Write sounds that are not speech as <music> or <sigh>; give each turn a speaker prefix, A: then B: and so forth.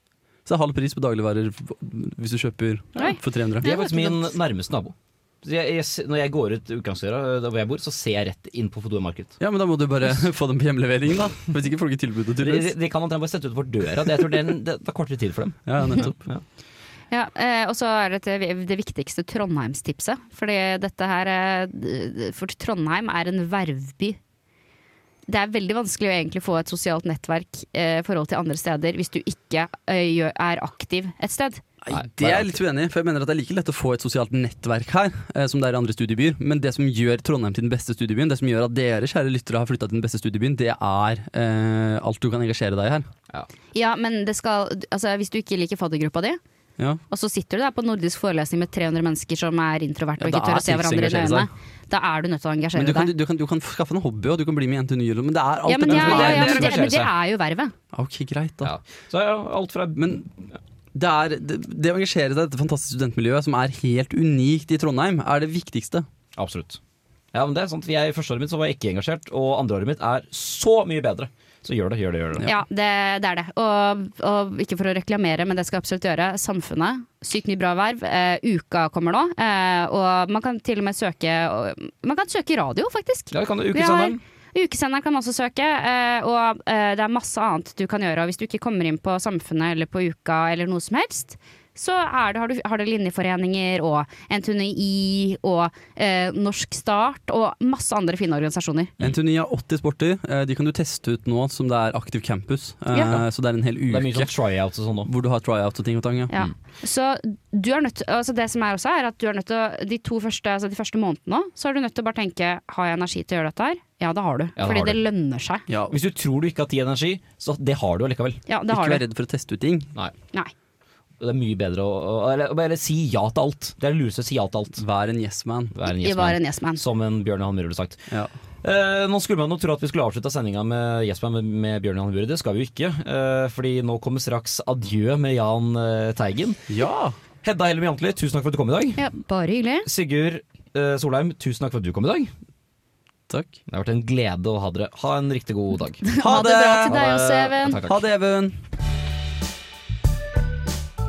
A: Så det er halv pris på dagligvarer hvis du kjøper
B: Oi.
A: for 300.
C: Det
B: Ja,
C: er faktisk
B: vet du
C: min
B: godt.
C: nærmeste nabo. Så Jeg, jeg, se- når jeg går ut utgangsdøra eh, der hvor jeg bor, så ser jeg rett inn på Fodor Marked.
A: Ja, men da må du bare <laughs> få dem på hjemlevering, da. Hvis ikke får du ikke tilbudet,
C: De, de,
A: tydeligvis.
C: de kan omtrent bare sette utenfor døra. Det, jeg tror det, er en- det tar kortere tid for dem.
A: Ja, nettopp.
B: Ja, eh, og så er dette det viktigste Trondheimstipset. Fordi dette her eh, For Trondheim er en vervby. Det er veldig vanskelig å egentlig få et sosialt nettverk eh, i forhold til andre steder hvis du ikke eh, gjør- er aktiv et sted.
A: Nei, det er jeg litt uenig i, for jeg mener at det er like lett å få et sosialt nettverk her eh, som det er i andre studiebyer, men det som gjør Trondheim til den beste studiebyen, det som gjør at dere, kjære lyttere, har flytta til den beste studiebyen, det er eh, alt du kan engasjere deg i her.
B: Ja, men det skal Altså, hvis du ikke liker faddergruppa di,
A: Ja.
B: og så sitter du der på nordisk forelesning med 300 mennesker som er introverte og
A: Ja, da
B: ikke tør
A: er
B: å se
A: tips å
B: hverandre i
A: engasjere
B: øynene,
A: seg.
B: da er du nødt til å engasjere
A: Men du kan,
B: deg.
A: du, kan, du kan skaffe en hobby, og du kan bli med i NTNU, eller- men det er alt
B: ja, men,
A: det
B: ja,
A: som
B: ja,
A: er det.
B: ja, men, det, men det er jo vervet.
A: Ok, greit, da.
C: Ja. Så ja, alt fra
A: Men det, er, det, det å engasjere seg i dette fantastiske studentmiljøet, som er helt unikt i Trondheim, er det viktigste.
C: Absolutt. Ja, men det er sant. Jeg, første året mitt så var jeg ikke engasjert, og andre året mitt er så mye bedre. Så gjør det, gjør det, gjør det.
B: Ja, det, det er det. Og, og ikke for å reklamere, men det skal jeg absolutt gjøre. Samfunnet. Sykt mye bra verv. Eh, uka kommer nå. Eh, og man kan til og med søke Man kan søke radio, faktisk.
C: Ja, vi kan det.
B: Vi har-
C: Ukesenderen.
B: Ukesenderen kan man også søke, eh, og eh, det er masse annet du kan gjøre. Og hvis du ikke kommer inn på Samfunnet eller på Uka eller noe som helst, så er det, har, du, har det linjeforeninger og NTNUI og eh, Norsk Start og masse andre fine organisasjoner.
C: Mm.
A: NTNU har 80 sporter. eh, De kan du teste ut nå som det er aktiv campus. eh,
B: Ja.
A: Så det er en hel
C: Det
A: uke
C: er mye sånn tryouts og sånn nå.
A: hvor du har tryouts og ting og tang. Ja.
B: Ja. Så du er nødt altså Det som er også er at du er nødt til å De to første, altså de første månedene også, Så er du nødt til å bare tenke Har jeg energi til å gjøre dette her? Ja, det har du
C: det
B: Fordi
C: har
B: det lønner seg
A: Ja,
C: Hvis du tror du ikke har tid og energi, så det har du allikevel.
B: Ja, det
A: ikke
B: har
A: vær
B: du
A: redd for å teste ut ting.
C: Nei.
B: Nei
C: Det er mye bedre å, å eller, eller si ja til alt. Det er det lureste. Si ja til alt.
A: Vær en yes man.
C: Vær en
B: Ikke
C: yes
B: var
C: man.
B: en yes man
C: Som en Bjørn Johan Myhre ville sagt.
A: Ja.
C: Eh, nå skulle man jo tro at vi skulle avslutta sendinga med Yes Man med, med Bjørn Johan Myhre. Det skal vi jo ikke. eh, fordi nå kommer straks adjø med Jahn eh, Teigen.
A: ja.
C: Hedda Hellem Jantli, tusen takk for at du kom i dag.
B: ja, Bare hyggelig
C: Sigurd eh, Solheim, tusen takk for at du kom i dag.
A: Takk.
C: Det har vært en glede å ha dere. Ha en riktig god dag.
B: <laughs>
A: Ha
B: det bra til deg også, Even
C: Takk, takk.
A: Ha det, Even.